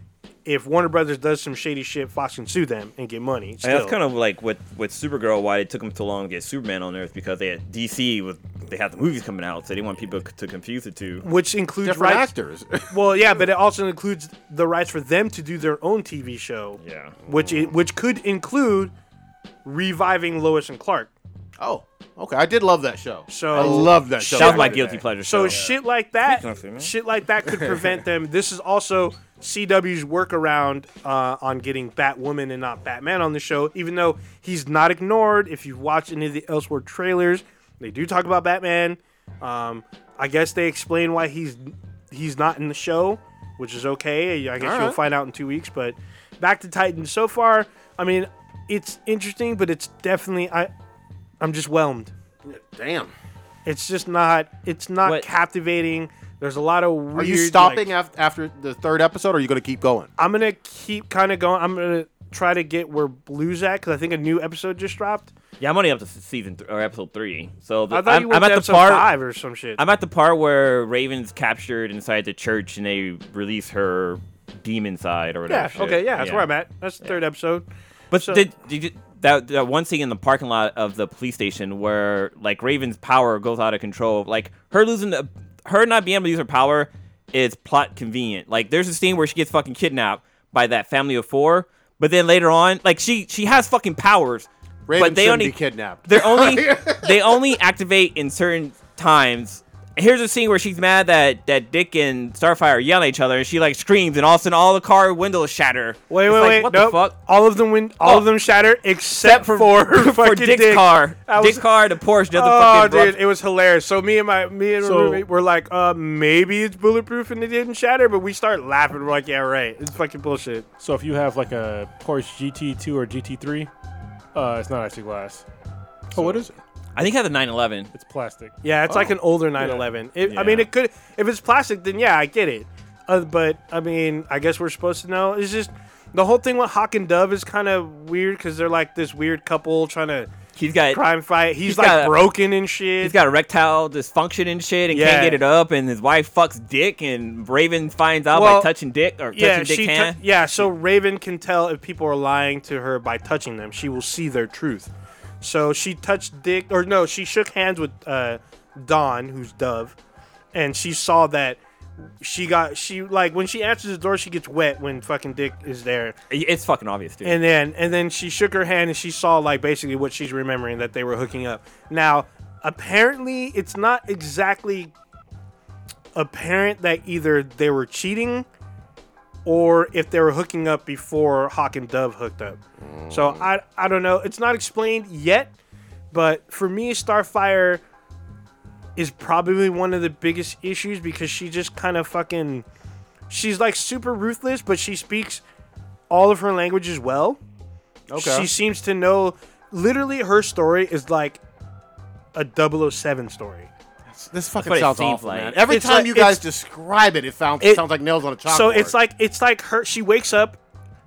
If Warner Brothers does some shady shit, Fox can sue them and get money. And still. that's kind of like with with Supergirl, why it took them so long to get Superman on Earth because they had DC with they had the movies coming out, so they didn't want people to confuse the two. which includes different rights. actors. Well, yeah, but it also includes the rights for them to do their own TV show, Yeah. which it, which could include reviving Lois and Clark. oh, Okay, I did love that show. So- I love that show. That was my back in the guilty day. pleasure. So show. shit like Speaking of that, female. shit like that could prevent them. This is also CW's workaround uh, on getting Batwoman and not Batman on the show, even though he's not ignored. If you've watched any of the Elsewhere trailers, they do talk about Batman. Um, I guess they explain why he's he's not in the show, which is okay. I guess All you'll right. find out in two weeks. But back to Titan. So far, I mean, it's interesting, but it's definitely I. I'm just whelmed. Damn. It's just not. It's not What- captivating. There's a lot of weird. Are you stopping like- af- after the third episode, or are you going to keep going? I'm gonna keep kind of going. I'm gonna try to get where Blue's at because I think a new episode just dropped. yeah, I'm only up to season th- or episode three. So the, I thought I'm, you I'm went to at the episode part. five or some shit. I'm at the part where Raven's captured inside the church and they release her demon side or whatever. yeah. shit. Okay. Yeah. That's where I'm at. That's the third episode. But So- did, did you, that that one scene in the parking lot of the police station where like Raven's power goes out of control, like her losing the, her not being able to use her power is plot convenient. Like there's a scene where she gets fucking kidnapped by that family of four, but then later on, like she she has fucking powers, Raven but they shouldn't only be kidnapped. They're only they only activate in certain times. Here's a scene where she's mad that that Dick and Starfire are yelling at each other, and she like screams, and all of a sudden all the car windows shatter. Wait. It's Wait. like, wait. What nope. the fuck? All of them win. All of Oh. them shatter except for for, for fucking Dick's Dick. car. I Dick's was- car, the Porsche doesn't Oh, fucking dude, rub- it was hilarious. So me and my me and my So- roommate were like, uh, maybe it's bulletproof and it didn't shatter, but we start laughing. We're like, yeah, right. It's fucking bullshit. So if you have like a Porsche GT2 or GT3, uh, it's not actually glass. oh, what is it? I think it had a 911. It's plastic. Yeah, it's like an older 911. It, I Oh, Yeah. mean, it could if it's plastic, then yeah, I get it. Uh, but I mean, I guess we're supposed to know. It's just the whole thing with Hawk and Dove is kind of weird because they're like this weird couple trying to He's got crime fight. He's, He's like got a- broken and shit. he's got erectile dysfunction and shit, and Yeah. can't get it up. And his wife fucks Dick, and Raven finds out Well, by touching Dick or yeah, touching Dick's she tou- hand. yeah. So Raven can tell if people are lying to her by touching them. She will see their truth. So she touched Dick, or no, she shook hands with uh, Dawn, who's Dove, and she saw that she got she like when she answers the door, she gets wet when fucking Dick is there, It's fucking obvious, dude. and then and then she shook her hand and she saw like basically what she's remembering that they were hooking up. Now apparently it's not exactly apparent that either they were cheating or if they were hooking up before Hawk and Dove hooked up. So I I don't know. It's not explained yet, but for me, Starfire is probably one of the biggest issues because she just kind of fucking she's like super ruthless, but she speaks all of her languages well. Okay. She seems to know literally her story is like a 007 story. this fucking what it sounds seems awful, like. man. Every It's time like- you guys it's- describe it, it, found, It- sounds like nails on a chalkboard. So it's like it's like her. She wakes up,